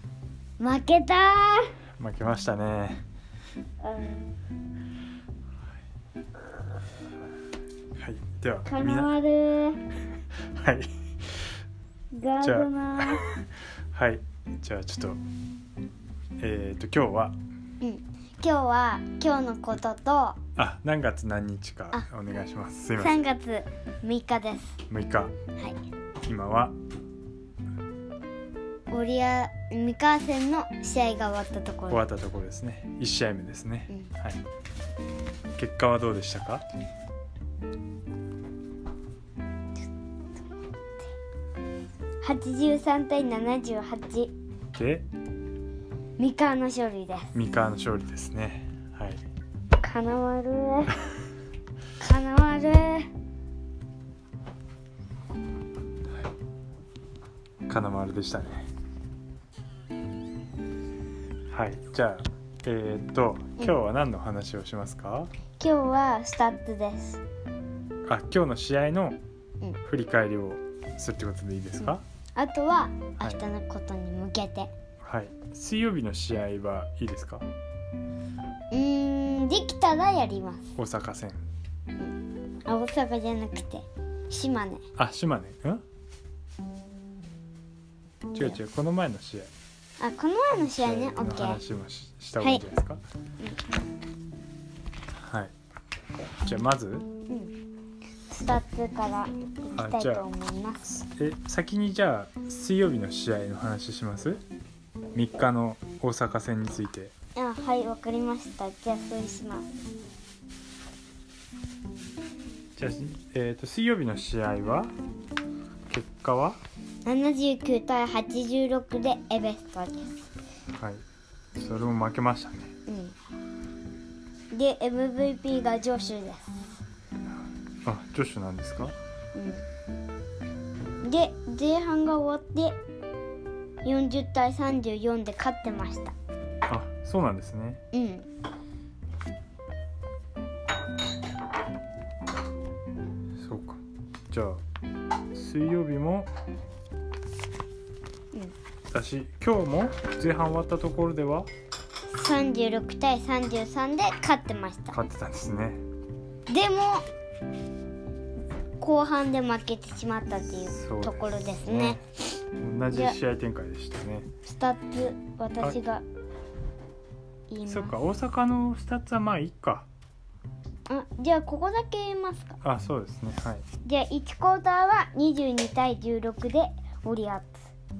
ル負けた負けましたねうんはいではかみななまるはいガじゃーあドマ ーはいじゃあちょっとえっ、と今日はうん今日は今日のこととあ何月何日かあお願いしますすいません3月3日です6日はい今はオリア三河戦の試合が終わったとこ終わろったところですね1試合目ですね、うんはい結果はどうでしたか83対78で三河の勝利です三河の勝利ですねはいかなわ るかなわる金丸でしたねはいじゃあえー、っと今日は何の話をしますか、今日はスタッツですあ今日の試合のうん振り返りをするってことでいいですか、あとは明はい日のことに向けて、はい水曜日の試合はいいですかうーんできたらやります大阪戦あ大阪じゃなくて島根あ島根うん違う違うこの前の試合あこの前の試合ね試オ合ッのケー話もしした方がいいんじゃないですかはい、じゃあまずスタッツからいきたいあじゃあと思いますえ先にじゃあ水曜日の試合の話します3日の大阪戦についてあはいわかりましたじゃあそうしますじゃあ、えー、と水曜日の試合は結果は79対86でエベストですはいそれも負けましたねうんで MVP がジョシュですあジョシュなんですかうんで前半が終わって40対34で勝ってましたあそうなんですねうんそうかじゃあ水曜日も、うん私今日も前半終わったところでは36対33で勝ってました勝ってたんですねでも後半で負けてしまったっていそううところですねですね同じ試合展開でしたねスタッツ私が言いますそっか大阪のスタッツはまあいいかあじゃあここだけ言いますかあそうですねはいじゃあ1クォーターは22対16でオリアーツ